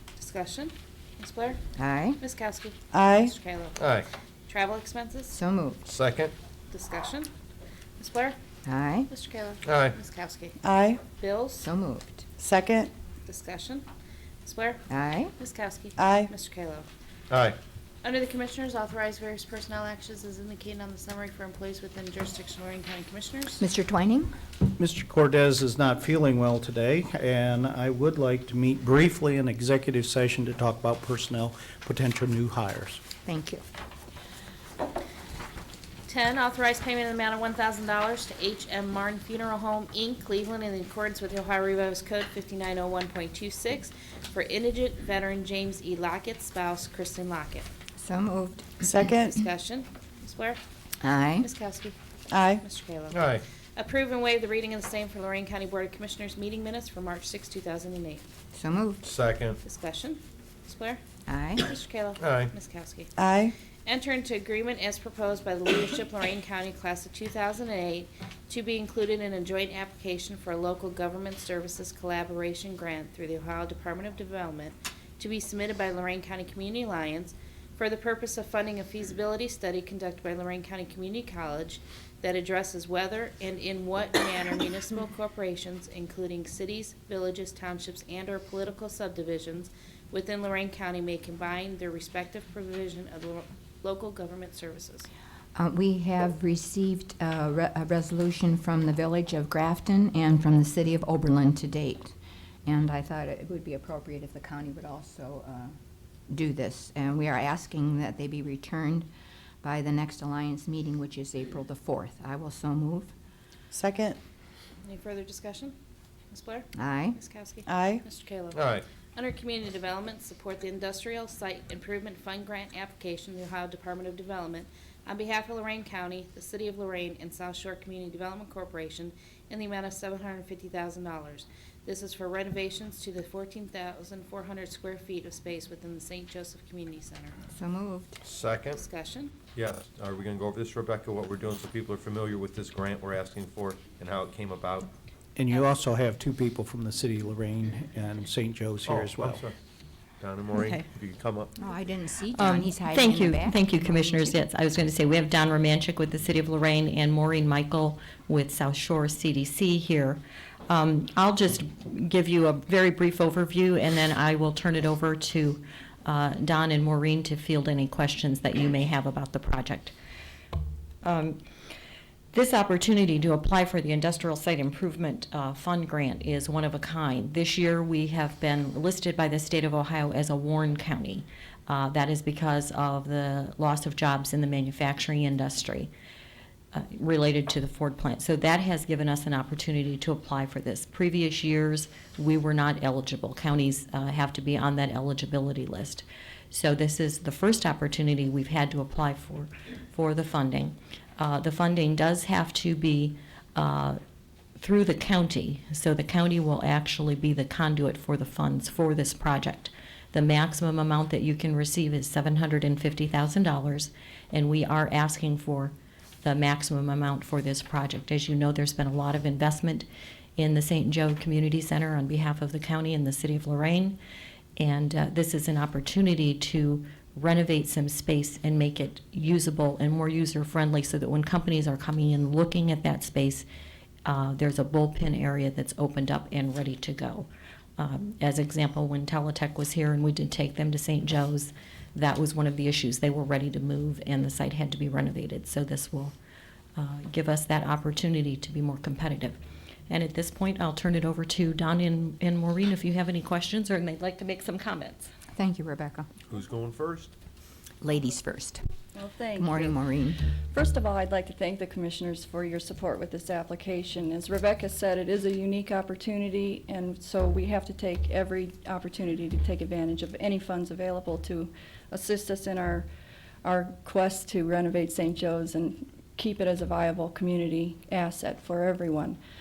Discussion. Ms. Blair? Aye. Ms. Kowski? aye. Mr. Kayla? Aye. Travel expenses? So moved. Second. Discussion. Ms. Blair? Aye. Mr. Kayla? Aye. Ms. Kowski? Aye. Bills? So moved. Second, Discussion. Ms. Blair? Aye. Ms. Kowski? Aye. Mr. Kayla? Aye. Under the Commissioners, authorize various personnel actions as indicated on the summary for employees within jurisdiction of Lorraine County Commissioners. Mr. Twining? Mr. Cordez is not feeling well today, and I would like to meet briefly in executive session to talk about personnel, potential new hires. Thank you. 10, authorize payment in the amount of $1,000 to H.M. Martin Funeral Home, Inc., Cleveland, in accordance with the Ohio Revised Code 5901.26 for indigent veteran James E. Lockett, spouse Kristen Lockett. So moved. second, Discussion. Ms. Blair? Aye. Ms. Kowski? aye. Mr. Kayla? Aye. Approve and waive the reading of the same for Lorraine County Board of Commissioners meeting minutes for March 6, 2008. So moved. Second. Discussion. Ms. Blair? Aye. Mr. Kayla? Aye. Ms. Kowski? Aye. Enter into agreement as proposed by the leadership Lorraine County Class of 2008 to be included in a joint application for a local government services collaboration grant through the Ohio Department of Development to be submitted by Lorraine County Community Alliance for the purpose of funding a feasibility study conducted by Lorraine County Community College that addresses whether and in what manner municipal corporations, including cities, villages, townships, and/or political subdivisions within Lorraine County may combine their respective provision of lo- local government services. Uh, We have received a re- a resolution from the Village of Grafton and from the City of Oberlin to date. And I thought it would be appropriate if the county would also uh, do this. And we are asking that they be returned by the next Alliance meeting, which is April the 4th. I will so move. Second, Any further discussion? Ms. Blair? Aye. Ms. Kowski? aye. Mr. Kayla? Aye. Under Community Development, support the Industrial Site Improvement Fund Grant application, to the Ohio Department of Development, on behalf of Lorraine County, the City of Lorraine, and South Shore Community Development Corporation, in the amount of seven hundred and fifty thousand dollars. This is for renovations to the fourteen thousand four hundred square feet of space within the St. Joseph Community Center. So moved. Second. Discussion? Yes. Are we going to go over this, Rebecca, what we're doing so people are familiar with this grant we're asking for and how it came about? And you also have two people from the city of Lorraine and St. Joe's Oh, here as I'm well. sorry. Don and Maureen, Okay. if you could come up. Oh, I didn't see Um, John. He's hiding Thank in the you, back. thank you, Commissioners. Yes, I was going to say, we have Don Romanchik with the City of Lorraine and Maureen Michael with South Shore CDC here. Um, I'll just give you a very brief overview, and then I will turn it over to uh, Don and Maureen to field any questions that you may have about the project. Um, this opportunity to apply for the Industrial Site Improvement uh, Fund Grant is one of a kind. This year, we have been listed by the state of Ohio as a Warren County. Uh, That is because of the loss of jobs in the manufacturing industry uh, related to the Ford plant. So that has given us an opportunity to apply for this. Previous years, we were not eligible. Counties uh, have to be on that eligibility list. So this is the first opportunity we've had to apply for, for the funding. Uh, The funding does have to be uh, through the county, so the county will actually be the conduit for the funds for this project. The maximum amount that you can receive is $750,000, and we are asking for the maximum amount for this project. As you know, there's been a lot of investment in the St. Joe Community Center on behalf of the county and the city of Lorraine, and uh, this is an opportunity to renovate some space and make it usable and more user-friendly so that when companies are coming in looking at that space, uh, there's a bullpen area that's opened up and ready to go. Um, As example, when Teletech was here and we did take them to St. Joe's, that was one of the issues. They were ready to move and the site had to be renovated. So this will uh, give us that opportunity to be more competitive. And at this point, I'll turn it over to Don and and Maureen if you have any questions or they'd like to make some comments. Thank you, Rebecca. Who's going first? Ladies first. Well, thank Good morning, you. Maureen. First of all, I'd like to thank the commissioners for your support with this application. As Rebecca said, it is a unique opportunity, and so we have to take every opportunity to take advantage of any funds available to assist us in our, our quest to renovate St. Joe's and keep it as a viable community asset for everyone.